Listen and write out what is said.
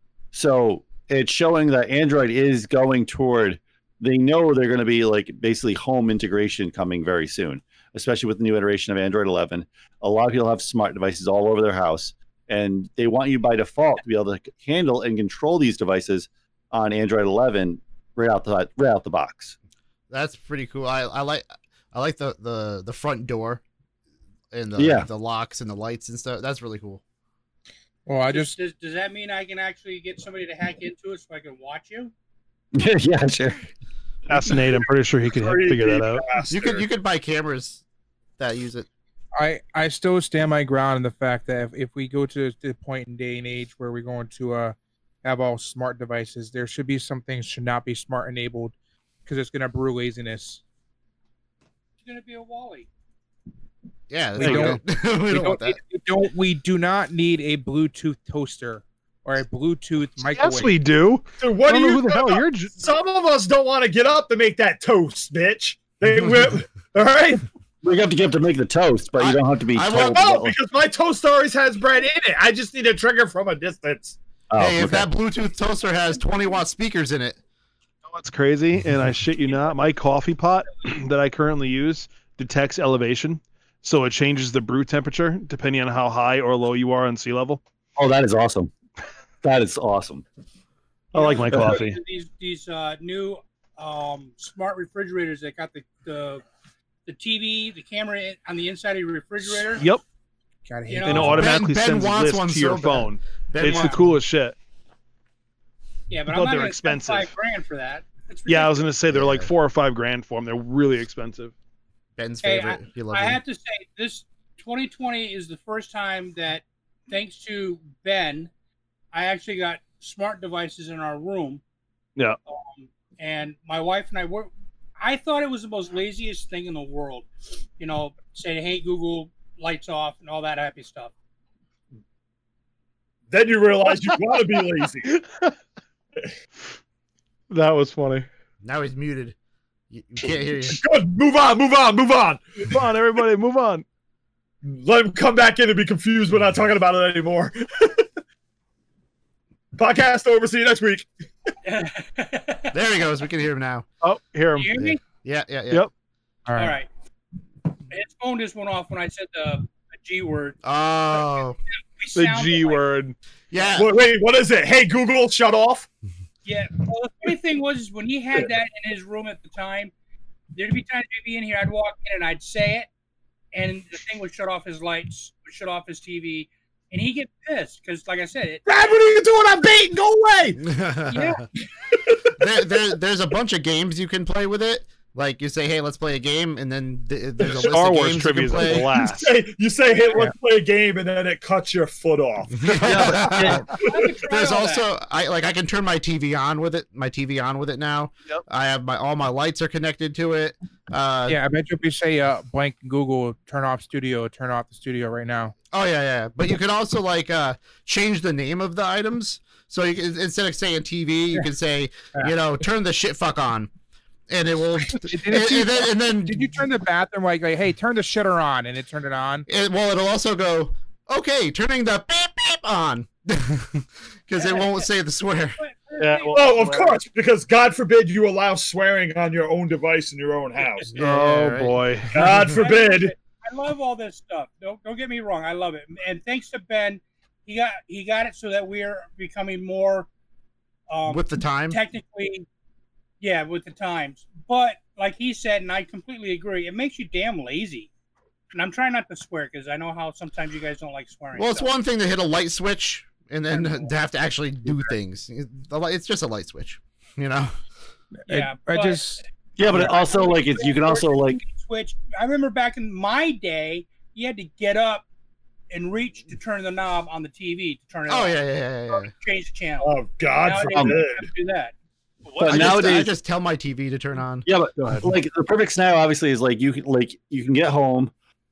So it's showing that Android is going toward. They know they're going to be like basically home integration coming very soon, especially with the new iteration of Android 11. A lot of people have smart devices all over their house, and they want you by default to be able to handle and control these devices on Android 11 right out the right out the box. That's pretty cool. I, I like I like the, the the front door and the Yeah. the locks and the lights and stuff. That's really cool. Well, I just does, does that mean I can actually get somebody to hack into it so I can watch you? yeah, sure. Ask Nate. I'm pretty sure he could figure that out. You could you could buy cameras that use it. I I still stand my ground in the fact that if, if we go to the point in day and age where we're going to uh have all smart devices, there should be some things should not be smart enabled because it's gonna brew laziness. It's gonna be a WALL-E. Yeah, We you don't- go. we, we don't want don't, that. need- we don't we do not need a Bluetooth toaster or a Bluetooth microwave. Yes, we do. Dude, what do you? who the hell you're. j- Some of us don't want to get up to make that toast, bitch. They will. all right. We have to get to make the toast, but you don't have to be I told. won't- No, because my toast always has bread in it. I just need a trigger from a distance. oh, hey, if that Bluetooth toaster has 20 watt speakers in it, know what's crazy? And I shit you not, my coffee pot that I currently use detects elevation, so it changes the brew temperature depending on how high or low you are on sea level. oh, that is awesome. That is awesome. I like my coffee. These these uh, new um, smart refrigerators that got the, the the TV, the camera on the inside of your refrigerator. Yep, Gotta hate You know, and it those. automatically Ben sends a wants list one to your so phone. Ben It's the wants- coolest shit. Yeah, but But I'm not they're gonna spend expensive. five grand for that. Yeah, I was gonna say they're like four or five grand for them. They're really expensive. Ben's Hey, favorite. he loves I have to say, this 2020 is the first time that, thanks to Ben, I actually got smart devices in our room. Yeah. Um, and my wife and I were, I thought it was the most laziest thing in the world. You know, saying, hey, Google, lights off, and all that happy stuff. Then you realize you want to be lazy. That was funny. Now he's muted. You, you can't hear you. Good. Move on. Move on. Move on. Come on, everybody, move on. Let him come back in and be confused. We're not talking about it anymore. Podcast over. See you next week. There he goes. We can hear him now. Oh, hear you him. hear me? Yeah, yeah, yeah. Yep. All right. All right. His phone just went off when I said the, the G word. Oh, We The G like- word. yeah. Wait, wait, what is it? Hey, Google, shut off. Yeah. Well, the funny thing was, is when he had that in his room at the time, there'd be times he'd be in here, I'd walk in and I'd say it, and the thing would shut off his lights, would shut off his TV, and he'd get pissed because, like I said, it. Dad, what are you doing? I'm baiting. Go away. Yeah. there, there, there's a bunch of games you can play with it. Like you say, hey, let's play a game, and then th- there's a list Star of Wars games trivia you can play. You blast. say, you say, hey, let's play a game, and then it cuts your foot off. I would There's all that. also I like I can turn my TV on with it. My TV on with it now. Yep. I have my all my lights are connected to it. Uh, Yeah, I bet you if you say uh blank Google turn off studio, turn off the studio right now. Oh yeah, yeah. But you can also like uh change the name of the items. So you can, instead of saying TV, you can say, Yeah. you know, turn the shit fuck on, and it will. and, Did, and then, and then did you turn the bathroom like like hey turn the shitter on and it turned it on? it, well, it'll also go, okay, turning the beep beep on, because it won't say the swear. Yeah, well, Oh, of course, because God forbid you allow swearing on your own device in your own house. Yeah, oh right. boy. God forbid. I love all this stuff. Don't don't get me wrong. I love it. And thanks to Ben, he got he got it so that we're becoming more um, With the time, technically, yeah, with the times. But like he said, and I completely agree, it makes you damn lazy. And I'm trying not to swear because I know how sometimes you guys don't like swearing. well, it's so- one thing to hit a light switch and then to have to actually do things. It's just a light switch, you know. Yeah, I, I but- just Yeah, but also like it's you can also like switch. I remember back in my day, you had to get up and reach to turn the knob on the TV to turn it. Oh on, yeah, yeah, yeah, yeah. or change the channel. Oh God Nowadays, forbid. you don't have to do that. But I just, I nowadays, just tell my TV to turn on. yeah, but like the perfect scenario obviously is like you can like you can get home,